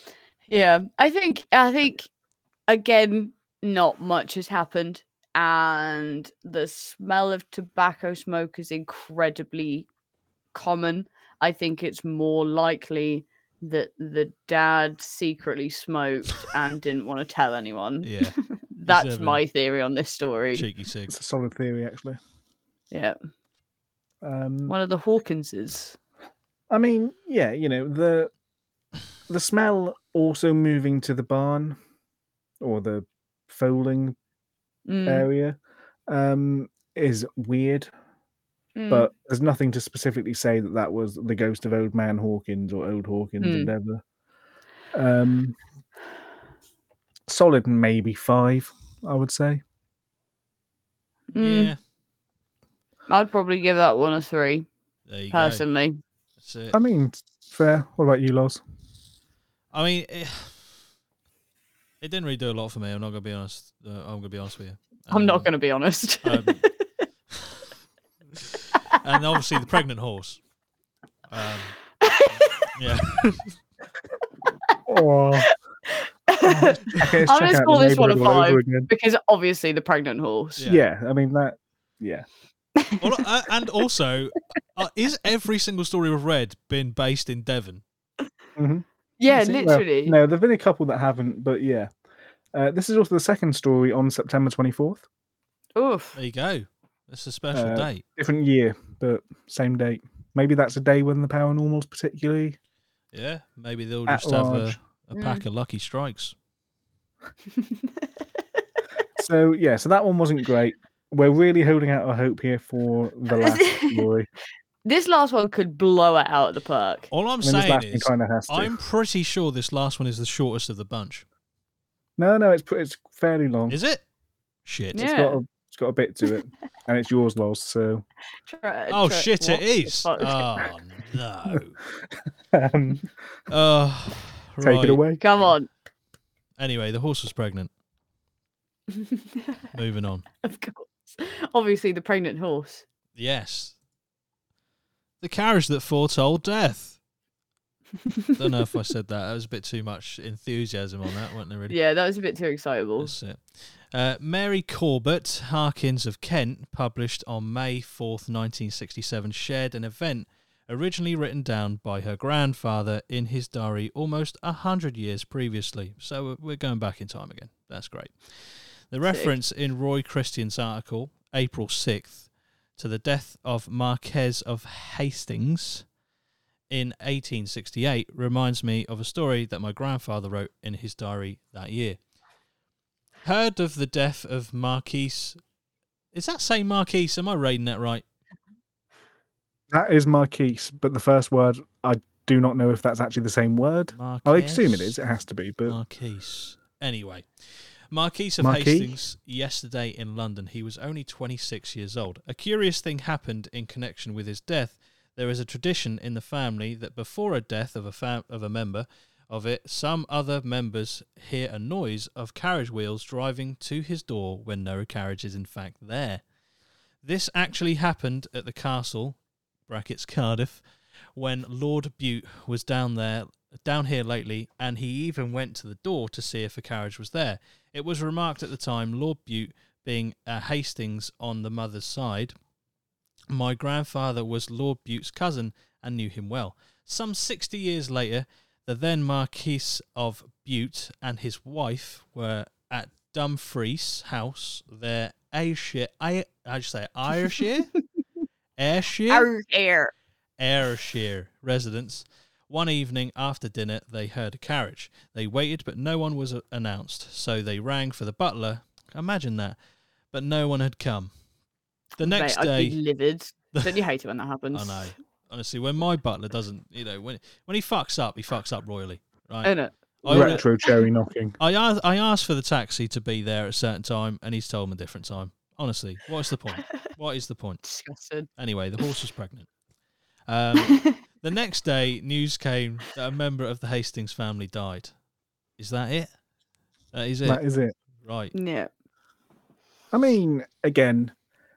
Yeah, I think I think again, not much has happened, and the smell of tobacco smoke is incredibly common. I think it's more likely that the dad secretly smoked and didn't want to tell anyone. Yeah. That's deserving. my theory on this story. Cheeky six. it's a solid theory, actually. Yeah, Mm. Um, one of the Hawkinses. I mean, yeah, you know the the smell also moving to the barn or the foaling Mm, area um, is weird, mm. but there's nothing to specifically say that that was the ghost of Old Man Hawkins or Old Hawkins Mm. endeavor. Um, solid, maybe five, I would say. Mm. Yeah. I'd probably give that one a three, There you go. personally. That's it. I mean, fair. What about you, Los? I mean, it, it didn't really do a lot for me. I'm not gonna be honest. Uh, I'm gonna be honest with you. I'm Um, not going to be honest. um, and obviously the pregnant horse. Um, yeah, Oh, okay, let's I'll check just out the call this one a neighbourhood all over five. again. because obviously the pregnant horse. Yeah. yeah, I mean that. Yeah. Well, uh, and also Uh, is every single story we've read been based in Devon? Yeah, Is it? Well, literally. no, there've been a couple that haven't, but yeah. Uh, this is also the second story on September 24th. Oof. There you go. It's a special Uh, date. Different year, but same date. Maybe that's a day when the paranormal's particularly. Yeah, maybe they'll at just have a, large. a pack of lucky strikes. So yeah, so that one wasn't great. We're really holding out our hope here for the last story. This last one could blow it out of the park. All I'm I mean, this saying last one is, kind of has to. I'm pretty sure this last one is the shortest of the bunch. No, no, it's pr- it's fairly long. Is it? Shit. Yeah. It's got a, it's got a bit to it, and it's yours, Loz. So Try- Oh try- shit! uh, what It the is. fuck? Oh no. um, Uh, take right. it away. Come on. Anyway, the horse was pregnant. Moving on. of course. Obviously, the pregnant horse. Yes. The carriage that foretold death. Don't know if I said that. That was a bit too much enthusiasm on that, wasn't there? Really? Yeah, that was a bit too excitable. That's it. Uh, Mary Corbett Harkins of Kent, published on May 4th, 1967, shared an event originally written down by her grandfather in his diary almost a 100 years previously. So uh, we're- we're going back in time again. That's great. The reference in Roy Christian's article, April 6th, to the death of Marquez of Hastings in 1868 reminds me of a story that my grandfather wrote in his diary that year. Heard of the death of Marquise. Is that saying Marquise? Am I reading that right? That is Marquise, but the first word I do not know if that's actually the same word. Marquise. I assume it is. It has to be, but Uh, Marquise. Anyway, Marquise of Marquis? Hastings yesterday in London. He was only 26 years old. A curious thing happened in connection with his death. There is a tradition in the family that before a death of a fam- of a member of it, some other members hear a noise of carriage wheels driving to his door when no carriage is in fact there. This actually happened at the castle, brackets Cardiff, when Lord Bute was down there down here lately and he even went to the door to see if a carriage was there. It was remarked at the time Lord Bute being a Hastings on the mother's side. My grandfather was Lord Bute's cousin and knew him well. Some 60 years later, the then Marquis of Bute and his wife were at Dumfries House, their Ayrshire, I, how'd you say, it? Ayrshire? Ayrshire? Our air. Ayrshire residents. One evening after dinner, they heard a carriage. They waited, but no one was uh, announced, so they rang for the butler. Imagine that. But no one had come. The next Mate, I'd day. be livid. Don't you hate it when that happens? I know. Honestly, when my butler doesn't, you know, when when he fucks up, he fucks up royally, right? Innit? I, order- retro cherry knocking. I, asked, I asked for the taxi to be there at a certain time, and he's told me a different time. Honestly, what's the point? What is the point? Disgusted. Anyway, the horse was pregnant. Um, the next day, news came that a member of the Hastings family died. Is that it? That is it. That is it. right. Yeah. I mean, again,